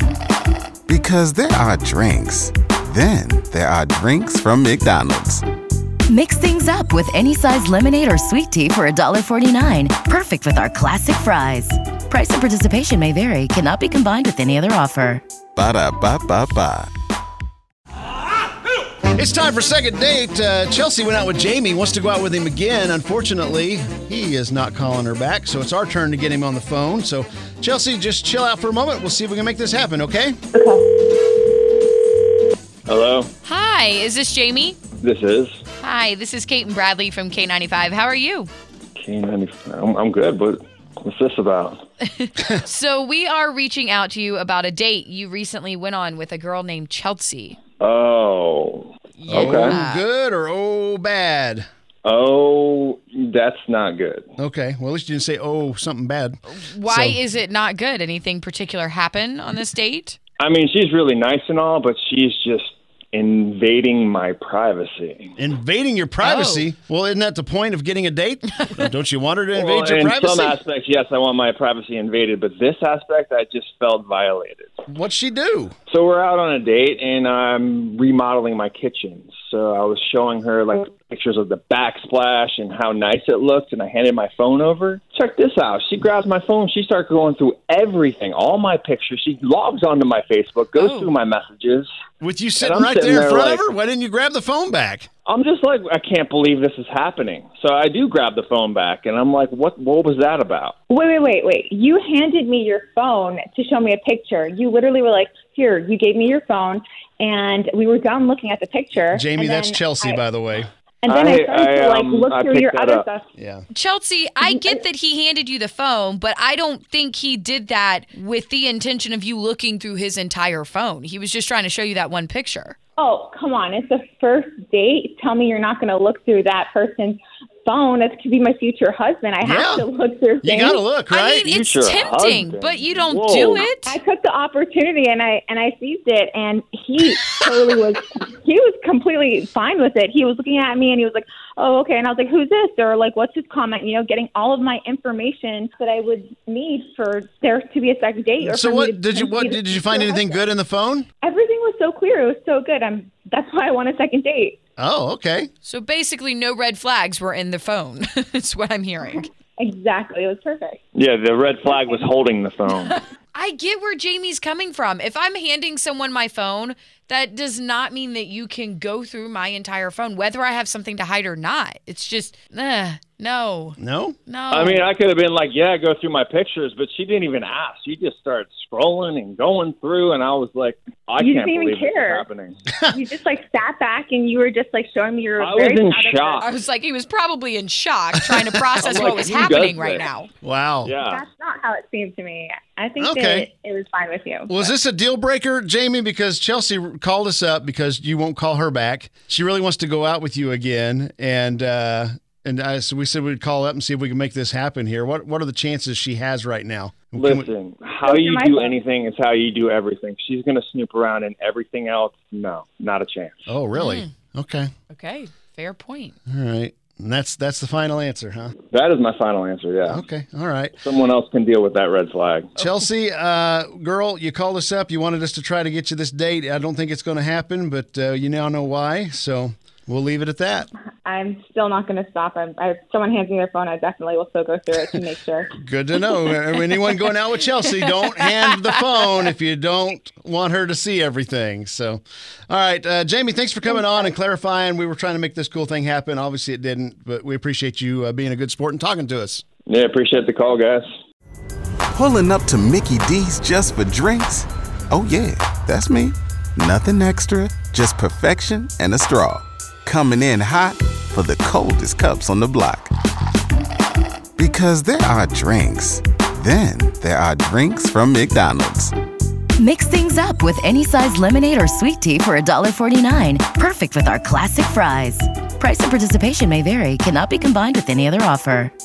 Because there are drinks, then there are drinks from McDonald's. Mix things up with any size lemonade or sweet tea for $1.49. Perfect with our classic fries. Price and participation may vary, cannot be combined with any other offer. Ba da ba ba ba. It's time for second date. Uh, Chelsea went out with Jamie, wants to go out with him again. Unfortunately, he is not calling her back, so it's our turn to get him on the phone. So, Chelsea, just chill out for a moment. We'll see if we can make this happen, okay? Hello, Hi, is this Jamie? this is Hi, this is Kate and Bradley from K95. How are you? K95. I'm, I'm good, but what's this about? So, we are reaching out to you about a date you recently went on with a girl named Chelsea. Oh, Oh, good or oh, bad? oh, that's not good. Okay. Well, at least you didn't say oh, something bad. Why So- is it not good? Anything particular happen on this date? I mean, she's really nice and all, but she's just invading my privacy. Invading your privacy? Well, isn't that the point of getting a date? Don't you want her to invade Well, your in privacy? some aspects, yes, I want my privacy invaded, but this aspect, I just felt violated. What'd she do? So we're out on a date, and I'm remodeling my kitchen. So I was showing her like pictures of the backsplash and how nice it looked, and I handed my phone over. Check this out. She grabs my phone. She starts going through everything, all my pictures. She logs onto my Facebook, goes Oh. through my messages. With you sitting I'm right sitting there in there front like- of her? Why didn't you grab the phone back? I'm just like, I can't believe this is happening. So I do grab the phone back, and I'm like, what? What was that about? Wait, wait, wait, wait. You handed me your phone to show me a picture. You literally were like, here, you gave me your phone, and we were done looking at the picture. Jamie, and that's then Chelsea, I- by the way. And then I, I- started I, to like um, look I through picked your that other up. stuff. Yeah. Chelsea, I get that he handed you the phone, but I don't think he did that with the intention of you looking through his entire phone. He was just trying to show you that one picture. Oh, come on. It's a first date. Tell me you're not going to look through that person's phone. That could be my future husband. I have Yeah. to look through You things. got to look, right? I mean, it's Future tempting, husband. but you don't Whoa. do it. I took the opportunity and I and I seized it and he totally was he was completely fine with it. He was looking at me and he was like, "Oh, okay." And I was like, "Who's this?" or like, "What's his comment?" You know, getting all of my information that I would need for there to be a second date. Or so for me what to did you see what the did you find future anything husband. good in the phone? Everything was so clear. It was so good. I'm that's why I want a second date. Oh, okay. So basically, no red flags were in the phone. That's what I'm hearing. Exactly. It was perfect. Yeah, the red flag was holding the phone. I get where Jamie's coming from. If I'm handing someone my phone, that does not mean that you can go through my entire phone, whether I have something to hide or not. It's just, eh, no, No? no. I mean, I could have been like, yeah, go through my pictures, but she didn't even ask. She just started scrolling and going through, and I was like, I You can't didn't even believe this is care. happening. you just like sat back and you were just like showing me your. I was in I shock. was like, he was probably in shock trying to process I'm what like, was who does happening right that? now. Wow. Yeah. That's not how it seemed to me. I think Okay. that it was fine with you. Was this a deal breaker, Jamie? Because Chelsea called us up because you won't call her back. She really wants to go out with you again, and uh, and I, so we said we'd call up and see if we can make this happen here. What what are the chances she has right now? Can we- Listen, how Those are you my do thoughts. anything is how you do everything. She's going to snoop around and everything else. No, not a chance. oh, really? Hmm. Okay. Okay, fair point. All right. And that's that's the final answer, huh? That is my final answer, yeah. Okay. All right. Someone else can deal with that red flag. Chelsea, uh, girl, you called us up. You wanted us to try to get you this date. I don't think it's going to happen, but uh, you now know why. So we'll leave it at that. I'm still not going to stop. I'm, I, if someone hands me their phone, I definitely will still go through it to make sure. Good to know. Uh, Anyone going out with Chelsea, don't hand the phone if you don't want her to see everything. So, all right, uh, Jamie, thanks for coming on and clarifying. We were trying to make this cool thing happen. Obviously, it didn't, but we appreciate you uh, being a good sport and talking to us. Yeah, appreciate the call, guys. Pulling up to Mickey D's just for drinks? Oh, yeah, that's me. Nothing extra, just perfection and a straw. Coming in hot for the coldest cups on the block. Because there are drinks, then there are drinks from McDonald's. Mix things up with any size lemonade or sweet tea for $1.49. Perfect with our classic fries. Price and participation may vary, cannot be combined with any other offer.